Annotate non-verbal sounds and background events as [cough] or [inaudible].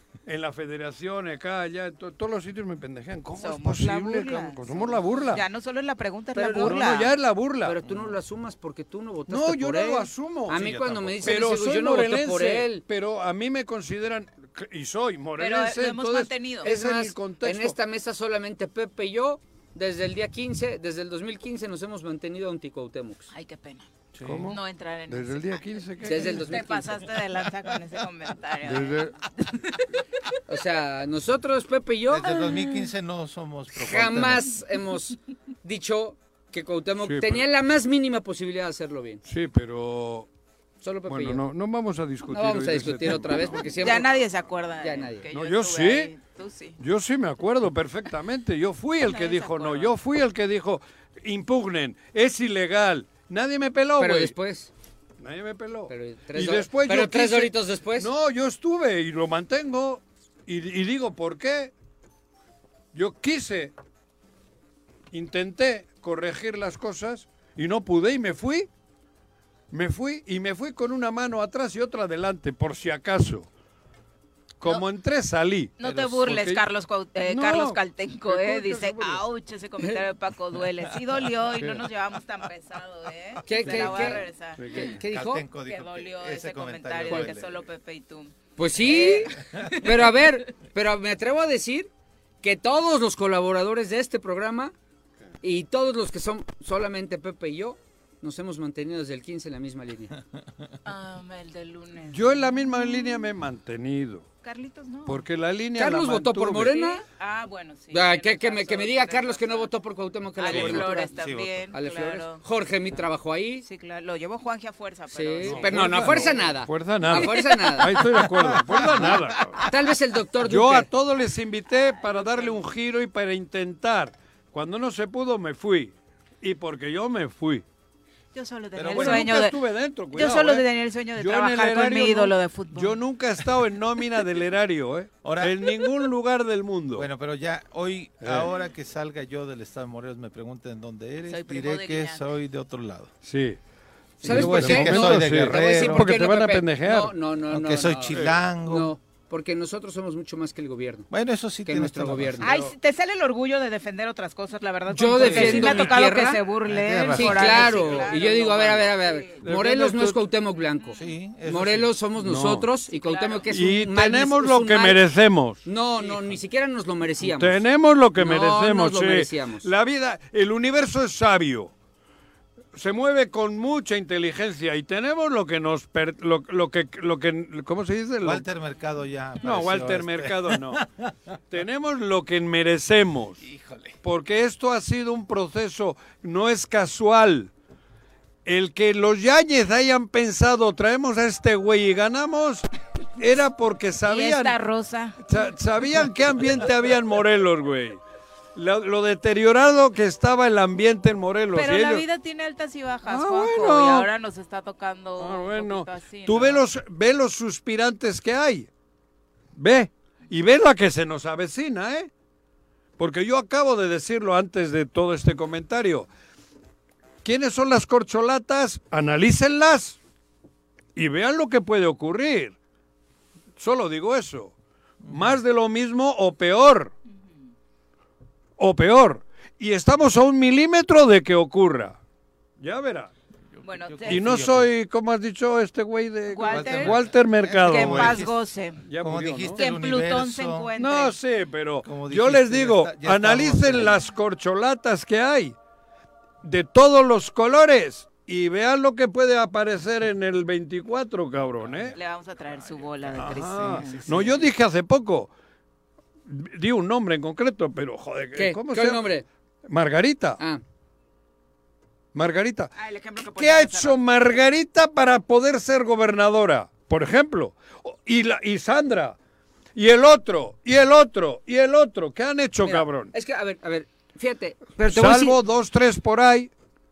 En la federación, acá, allá, en to- todos los sitios me pendejean. ¿Cómo Somos es la posible? burla, cabrón? Somos la burla. Ya no solo es la pregunta, es Pero la no, burla. no, ya es la burla. Pero tú no lo asumas porque tú no votaste No, yo por no él. lo asumo. A mí cuando me dicen pero eso, digo, soy yo no voté morelense, por él. Pero a mí me consideran, y soy morelense, lo hemos entonces, mantenido. Ese es, más, el contexto. En esta mesa solamente Pepe y yo, desde el día 15, desde el 2015 nos hemos mantenido anticuauhtémoc. Ay, qué pena. Sí. ¿Cómo? No entrar en Desde ese- el día 15, ¿qué? Desde el Te 2015. pasaste de lanza [laughs] con ese comentario. Desde- O sea, nosotros, Pepe y yo, Desde 2015 no somos pro jamás hemos dicho que Cuauhtémoc Sí, tenía pero- la más mínima posibilidad de hacerlo bien. Sí, pero... Solo Pepe y Bueno, yo. no, no vamos a discutir. No vamos hoy a de ese discutir tema, otra vez ¿no? [laughs] porque siempre... Ya nadie se acuerda. Ya de nadie. que No, yo estuve sí. ahí. Tú sí. Yo sí me acuerdo perfectamente. Yo fui el que dijo no. Yo fui el que dijo impugnen. Es ilegal. Nadie me peló, Pero güey. después... Nadie me peló. Pero tres, y hor- después pero yo tres quise- horitos después... No, yo estuve y lo mantengo. Y, y digo, ¿por qué? Yo quise, intenté corregir las cosas y no pude y me fui. Me fui y me fui con una mano atrás y otra adelante, por si acaso. Como entré, salí. No Pero te burles, porque- Carlos, Cuau- eh, No, Carlos Caltenco, ¿qué- eh, cómo que se dice, burla? ouch, ese comentario de Paco duele. Sí dolió y no Sí. nos llevamos tan pesado, ¿eh? ¿Qué- Se qué- la voy a qué- regresar. qué- qué- qué dijo? Caltenco Que dijo dolió que ese, comentario, de que duele. solo Pepe y tú. Pues sí, pero a ver, pero me atrevo a decir que todos los colaboradores de este programa y todos los que son solamente Pepe y yo, nos hemos mantenido desde el 15 en la misma línea. Ah, el del lunes. Yo en la misma línea me he mantenido. Carlitos no. Porque la línea. Carlos la votó por mantuve. Morena. Sí. Ah, bueno, sí. Ah, tienes que, que me, que me razón, diga tienes Carlos que no razón. votó por Cuauhtémoc que la Ale gobernadora. Ah, Flores también, Ale Flores. claro. Jorge Mit trabajó ahí. Sí, claro. Lo llevó Juanje a fuerza, Sí, pero... sí. pero no, no, a fuerza nada. Fuerza nada. A fuerza nada. Ahí estoy de acuerdo. Fuerza nada. cabrón. Tal vez el doctor Duque. Yo a todos les invité para darle un giro y para intentar. Cuando no se pudo, me fui. Y porque yo me fui. Yo solo tenía Pero el bueno, sueño nunca de... estuve dentro, yo cuidado, solo ¿eh? tenía el sueño de Yo en el trabajar con erario mi no- ídolo de fútbol. Yo nunca he estado en nómina del erario, ¿eh? en ningún lugar del mundo. Bueno, pero ya hoy, ahora que salga yo del estado de Morelos, me pregunten dónde eres, Soy primo diré de que Guiñac. soy de otro lado. Sí. Y yo voy a decir que soy de Te voy a decir Guerrero, por Porque qué te no, van a Pepe. pendejear. No, no, no. no, no, que soy no. chilango. No. porque nosotros somos mucho más que el gobierno. Bueno, eso sí que nuestro gobierno. Ay, sí, te sale el orgullo de defender otras cosas, la verdad. Yo porque sí defiendo me ha mi tocado tierra. Ah, que se Ah, burlen. Sí, por ahí, claro. sí, claro, Y yo digo, no a ver, a mames. ver, a ver, a ver. Morelos no es Cuauhtémoc Blanco. Morelos somos No. nosotros y Cuauhtémoc es un Y mal- tenemos es lo un que mal- merecemos. No, no, ni siquiera nos lo merecíamos. Tenemos lo que No merecemos, nos lo sí. merecíamos. La vida, el universo es sabio. Se mueve con mucha inteligencia y tenemos lo que nos per- lo, lo que lo que ¿cómo se dice? Lo- Walter Mercado ya. No, apareció, Walter este. [laughs] Mercado no. tenemos lo que merecemos. Porque esto ha sido un proceso, no es casual. El que los Yáñez hayan pensado, traemos a este güey y ganamos, era porque Y sabían. esta rosa. Sa- Sabían qué ambiente había en Morelos, güey. Lo, lo deteriorado que estaba el ambiente en Morelos. Pero Y la ellos- vida tiene altas y bajas, Ah, Juanjo, bueno. Ah, y ahora nos está tocando un poquito así. Tú ¿no? ve los, ve los suspirantes que hay. Ve. Y ve la que se nos avecina, ¿eh? Porque yo acabo de decirlo antes de todo este comentario. ¿Quiénes son las corcholatas? Analícenlas y vean lo que puede ocurrir. Solo digo eso. Más de lo mismo o peor. O peor. Y estamos a un milímetro de que ocurra. Ya verá. Bueno, te- Y no soy, como has dicho, este güey de Walter- Walter, Mercado. Que en güey. paz goce. Ya Como murió, ¿no? dijiste, Que el en Plutón universo. se encuentra. No sé, pero Como yo dijiste, les digo, ya está- ya estamos analicen en- las corcholatas que hay de todos los colores y vean lo que puede aparecer en el 24, cabrón, ¿eh? Le vamos a traer su bola de Ah, cristal. No, yo dije hace poco, di un nombre en concreto, pero joder, ¿Qué? ¿cómo ¿Qué se llama? nombre? Ah. Margarita. Margarita. que ¿Qué ha hecho Margarita para poder ser gobernadora? Por ejemplo. O- Y, la, y Sandra. Y el otro. Y el otro. Y el otro. ¿Qué han hecho, Mira, cabrón? Es que, a ver, a ver, fíjate. te voy a Salvo dos, tres por ahí.